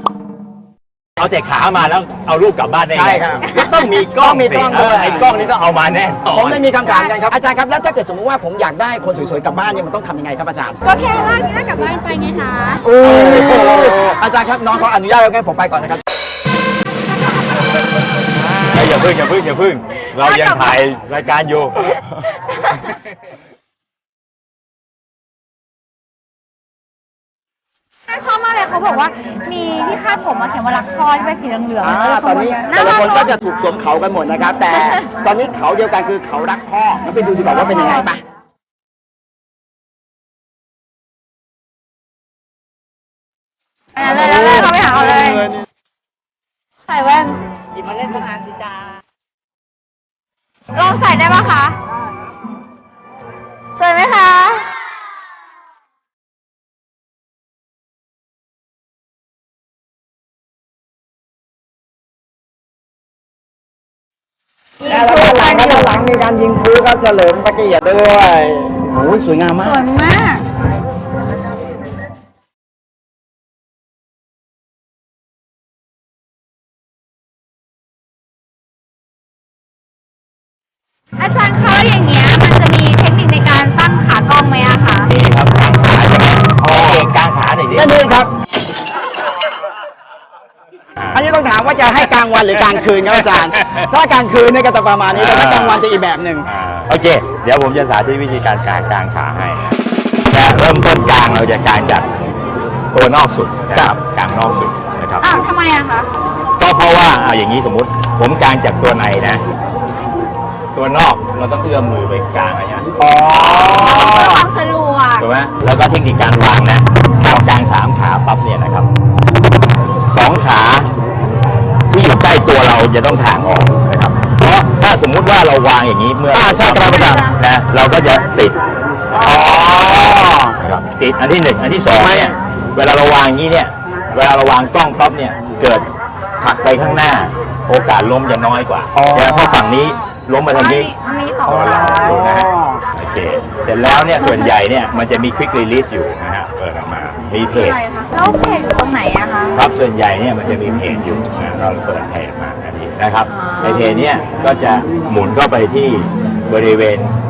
เอาแต่ขามาแล้วเอารูปกลับบ้านได้ไงใช่ครับต้องมีกล้องต้องมีกล้องสิด้วยไอ้กล้องนี้ต้องเอามาแน่นอน ผมเลยมีคำถามกันครับอาจารย์ครับแล้วถ้าเกิดสมมติว่าผมอยากได้คนสวยๆกลับบ้านเนี่ยมันต้องทำยังไงครับอาจารย์ก็แค่ลากนี้กลับบ้านไปไงคะ โอ้อาจารย์ครับน้องเขาอนุญาตแล้วงั้นผมไปก่อนนะครับเฮ้ยอย่าพึ่งอย่าพึ่งอย่าพึ่งเรายังถ่ายรายการอยู่ น่าชอบมากเลยเขาบอกว่า มีที่คาดผมมาเขียนว่ารักพ่อที่เป็นสีเหลืองๆอ่าแล้วตอนนี้น่าแต่ละรักคนก็เนจะอะถูกสวมเขากันหมดนะครับ แต่ตอนนี้เขาเดียวกันคือเขารักพ่อแล้วไปดูดีกว่าว่าเป็นยังไงปะอันนั้นเลยแล้วเราไปหาเอาเลยใส่แว่นหยิบมาเล่นสนานสิจ้าลองใส่ได้ปะคะ แล้วก็หลังก็หลังมีการยิงพลุก็เฉลิมพระเกียรติด้วยโอ้ยสวยงามมากวยมากอาจารย์เขาอย่างเงี้ย นนี้ต้องถามว่าจะให้กลางวันหรือกลางคืนครับอาจารย์ ถ้ากลางคืนเนี่ยก็จะประมาณนี้แต่ถ้ากลางวันจะอีกแบบหนึ่งอ่าโอเค เดี๋ยวผมจะสาธิตวิธีการกางกางขาให้นะและเริ่มต้นกางเราจะกางจากตัวนอกสุดนะครับกางนอกสุดนะครับ อ้าวทำไมอะคะ ก็เพราะว่าเอาอย่างนี้สมมติ ผมกางจากตัวในนะ ตัวนอกเราต้องเอื้อมมือไปกางอะไรนะอ๋อเพื่อความสะดวก ถูกไหมแล้วก็เทคนิคการวางนะ จะต้องถ่างออกนะครับ เพราะถ้าสมมุติว่าเราวางอย่างนี้เมื่ออ่าใช่ครับอาจารย์ นะเราก็จะติด อ๋อ นะครับติดอันที่หนึ่งอันที่สองเนี่ยเวลาเราวางอย่างนี้เนี่ย เวลาเราวางกล้องปั๊บเนี่ย เกิดผลักไปข้างหน้า โอกาสล้มจะน้อยกว่าอ๋อ แต่พอฝั่งนี้ ล้มมาทางนี้มันมีสองอ๋อขาดูนะฮะโอเคเสร็จแล้วเนี่ยส่วนใหญ่เนี่ยมันจะมีควิกรีลิสอยู่นะฮะเปิดออกมา มีเพคือจอะไรคะแล้วเพจอยู่ตรงไหนอะคะ ครับส่วนใหญ่เนี่ยมันจะมีเพจอยู่นะเราเปิดเพจมาอันนี้นะครับอ๋อ ในเพจเนี่ยก็จะหมุนเข้าไปที่บริเวณ